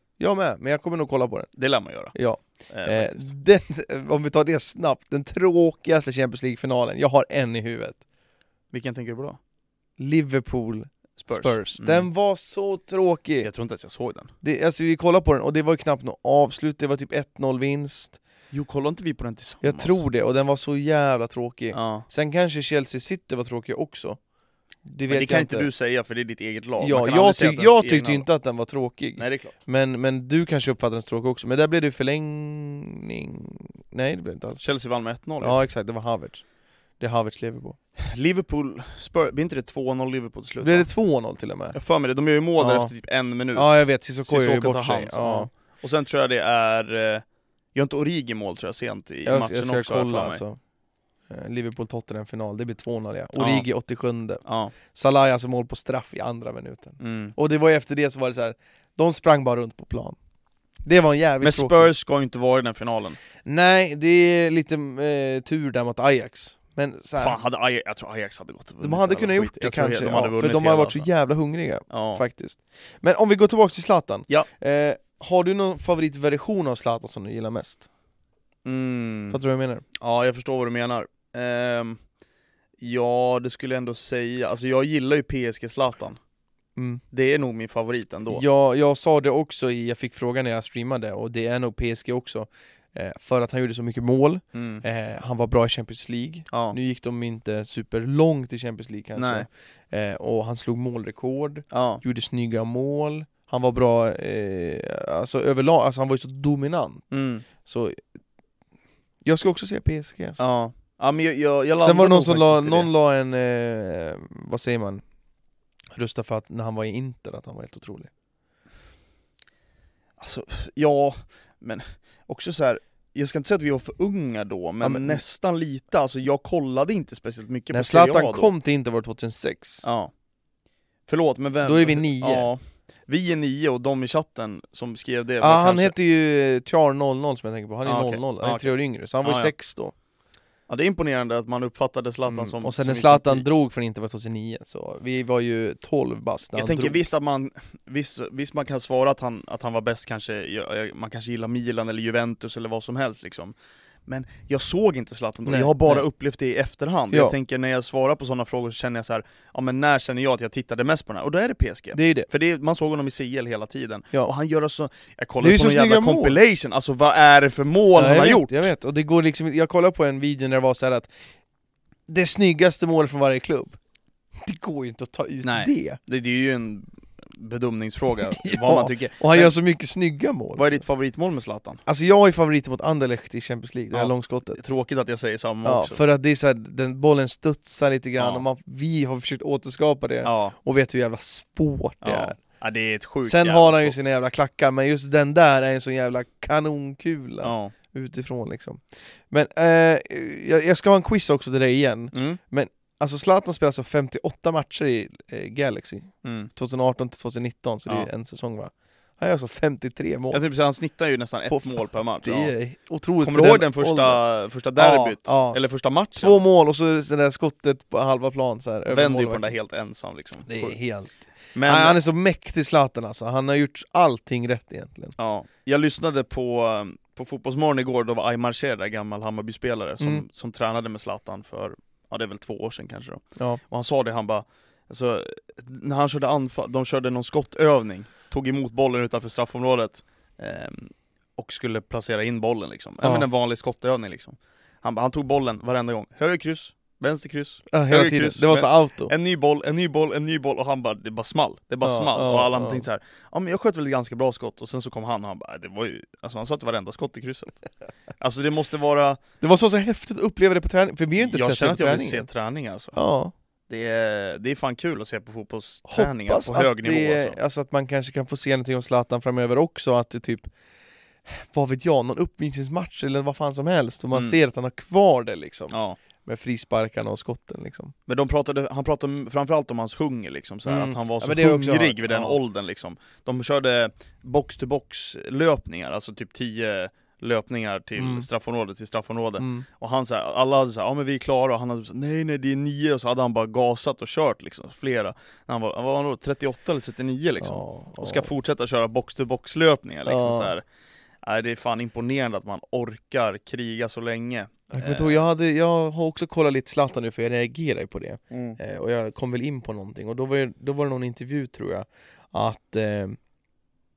Jag med, men jag kommer nog kolla på den. Det lär man göra. Ja. Eh, Eh, faktiskt. den, om vi tar det snabbt, den tråkigaste Champions League-finalen, jag har en i huvudet. Vilken tänker du på då? Liverpool Spurs. Mm. Den var så tråkig! Jag tror inte att jag såg den. Det, alltså vi kollade på den och det var ju knappt något avslut, det var typ 1-0 vinst. Jo, kollade inte vi på den tillsammans? Jag tror det, och den var så jävla tråkig. Ja. Sen kanske Chelsea City var tråkiga också. Det Men vet det kan jag inte du säga för det är ditt eget lag. Man Ja, kan jag, aldrig säga tyck, att jag ens egna tyckte lag- inte att den var tråkig. Nej, det är klart. Men, men du kanske uppfattade den som tråkig också, men där blev det ju förlängning... Nej det blev det inte alls. Chelsea vann med 1-0. Ja exakt, det var Havertz. Det är Havertz lever på. Liverpool, Spurs, blir inte det 2-0 Liverpool till slut? Blev va? det 2-0 till och med? Jag för mig det, de gör ju mål Ja. där efter typ en minut. Ja jag vet, Sissoko gör ju Sissoko tar bort sig. hand. Ja. Ja. Och sen tror jag det är, eh, gör inte Origi mål tror jag sent i Jag, matchen jag ska också har jag kolla för mig. alltså. Eh, Liverpool-Tottenham-final, det blir 2-0 ja. Ja. Origi 87 Ja, Salah alltså mål på straff i andra minuten. mm. Och det var ju efter det så var det så här. De sprang bara runt på plan. Det var en jävligt Men tråkig- Spurs ska ju inte vara i den finalen. Nej, det är lite eh, tur där mot Ajax. Men så här, Fan, hade Ajax, jag tror Ajax hade gått och de vunnit hade hela kunnat gjort skiten. det Jag tror kanske, de hade ja, för vunnit de har hela, varit så alltså. jävla hungriga Ja. faktiskt. Men om vi går tillbaka till Zlatan. Ja. Eh, har du någon favoritversion av Zlatan som du gillar mest? Mm. Fattar du vad jag menar? Ja, jag förstår vad du menar. Ehm, ja, det skulle jag ändå säga. Alltså jag gillar ju PSG Zlatan. Mm. Det är nog min favorit ändå. Jag, jag sa det också, i, jag fick frågan när jag streamade, och det är nog PSG också. Eh, för att han gjorde så mycket mål, Mm. eh, han var bra i Champions League. Ja. Nu gick de inte superlångt i Champions League kanske. Eh, och han slog målrekord. ja. gjorde snygga mål, han var bra, eh, alltså överlag, alltså han var ju så dominant. Mm. Så jag ska också säga PSG. Alltså. ja. Ja, men jag, jag, jag Sen landar var det någon nog som la, faktiskt i det. någon la en, eh, vad säger man, rösta för att när han var i Inter att han var helt otrolig. Alltså, ja, men också så här. Jag ska inte säga att vi var för unga då, men, Ja, men- nästan lite. Alltså jag kollade inte speciellt mycket När på Serie A Zlatan då. kom till Inter var det 2006. Ja. Förlåt, men vem? Då är vi nio. Ja. Vi är nio och de i chatten som skrev det Ja, var Ah, han kanske... heter ju Char 00 som jag tänker på, han är Ja, okej. 00, han Ja, är tre år yngre, så han var Ja, ju ja. sex då. Ja, det är imponerande att man uppfattade Zlatan Mm. som Och sen som när i sin Zlatan peak. drog från Inter var 2009, så vi var ju 12 bast när Jag han tänker drog. visst att man, visst, visst man kan svara att han, att han var bäst kanske, jag- jag- man kanske gillar Milan eller Juventus eller vad som helst liksom Men jag såg inte Zlatan då, Nej, jag har bara nej. upplevt det i efterhand Ja. Jag tänker när jag svarar på sådana frågor så känner jag så här, ja men när känner jag att jag tittade mest på den här? Och då är det PSG Det är ju det. För det, man såg honom i CL hela tiden, Ja. alltså- och han gör så, jag Det är kollade ju på så någon jävla snygga mål. compilation, alltså vad är det för mål Ja, han jag har vet, gjort? Jag vet, och det går liksom jag kollade på en video när det var så här att det snyggaste målet från varje klubb, det går ju inte att ta ut Nej. det. Det, det är ju en bedömningsfråga, Ja. vad man tycker Och han Men- gör så mycket snygga mål. Vad är ditt favoritmål med Zlatan? Alltså jag är favorit mot Anderlecht i Champions League, det här Ja. långskottet. Tråkigt att jag säger samma Ja, också för att det är så här, den bollen studsar lite grann Ja. och man, vi har försökt återskapa det Ja. och vet hur jävla svårt det Ja. är. ja, det är ett sjukt Sen jävla har han ju skott. sina jävla klackar, men just den där är en sån jävla kanonkula Ja. utifrån liksom. Men eh, jag, jag ska ha en quiz också till dig igen. Mm. Alltså Zlatan spelade alltså 58 matcher i eh, Galaxy, Mm. 2018 till 2019, så det Ja. är en säsäsong va? Han gör alltså 53 mål. Jag tänkte säga, han snittar ju nästan ett På- mål per match. Det Ja. är otroligt Kommer för du ihåg den åldern. första, första derbyt? ja. Eller första matchen? Två mål och så det där skottet på halva plan så här, över Vänder ju på den målvakten. där helt ensam liksom. Det är helt... Men, Nej, han är så mäktig Zlatan alltså, han har gjort allting rätt egentligen. ja. Jag lyssnade på, um, på Fotbollsmorgon igår, då var Aymar Cher där, gammal Hammarby-spelare, som, Mm. som tränade med Zlatan för, ja det är väl två år sedan kanske då. Ja. Och han sa det, han bara, alltså, när han körde anfall, de körde någon skottövning, tog emot bollen utanför straffområdet ehm, och skulle placera in bollen liksom. Ja. Ja. men en vanlig skottövning liksom. Han, bara, han tog bollen varenda gång, höger kryss, vänster kryss, Ja, hela Höger tiden, kryss, det var så auto. en ny boll, en ny boll, en ny boll och han bara, det bara small, det bara Ja, small. ja, och alla ja. ja. tänkte så här, ja men jag sköt väl ett ganska bra skott och sen så kom han och han bara, det var ju, alltså han satte varenda skott i krysset. Alltså det måste vara, Det var så, så häftigt att uppleva det på träning, för vi har ju inte jag sett känner det att på jag vill se träningen. träning alltså. Ja, Det är, det är fan kul att se på fotbollsträningar hoppas på att, hög nivå det, alltså. alltså. att man kanske kan få se någonting om Zlatan framöver också, att det typ vad vet jag, någon uppvisningsmatch eller vad fan som helst och man Mm. ser att han har kvar det liksom Ja. med frisparkarna och skotten liksom. Men de pratade, han pratade om- framförallt om hans hunger liksom, så här, Mm. att han var Ja, så men det har jag också hört. hungrig vid den Ja. åldern liksom. De körde box-to-box löpningar, alltså typ 10 löpningar till Mm. straffområde till straffområde. Mm. Och han så här, alla hade såhär, ja men vi är klara, och han hade så här, nej nej det är nio, och så hade han bara gasat och kört liksom, flera. När han var, vad var han då, 38 eller 39 liksom? Ja, Och ska fortsätta köra box-to-box löpningar liksom Ja. så här. Nej, det är fan imponerande att man orkar kriga så länge. jag, kommer inte ihåg, jag, hade, jag har också kollat lite Zlatan nu för jag reagerar ju på det eh, och jag kom väl in på någonting och då var, ju- då var det någon intervju tror jag att eh,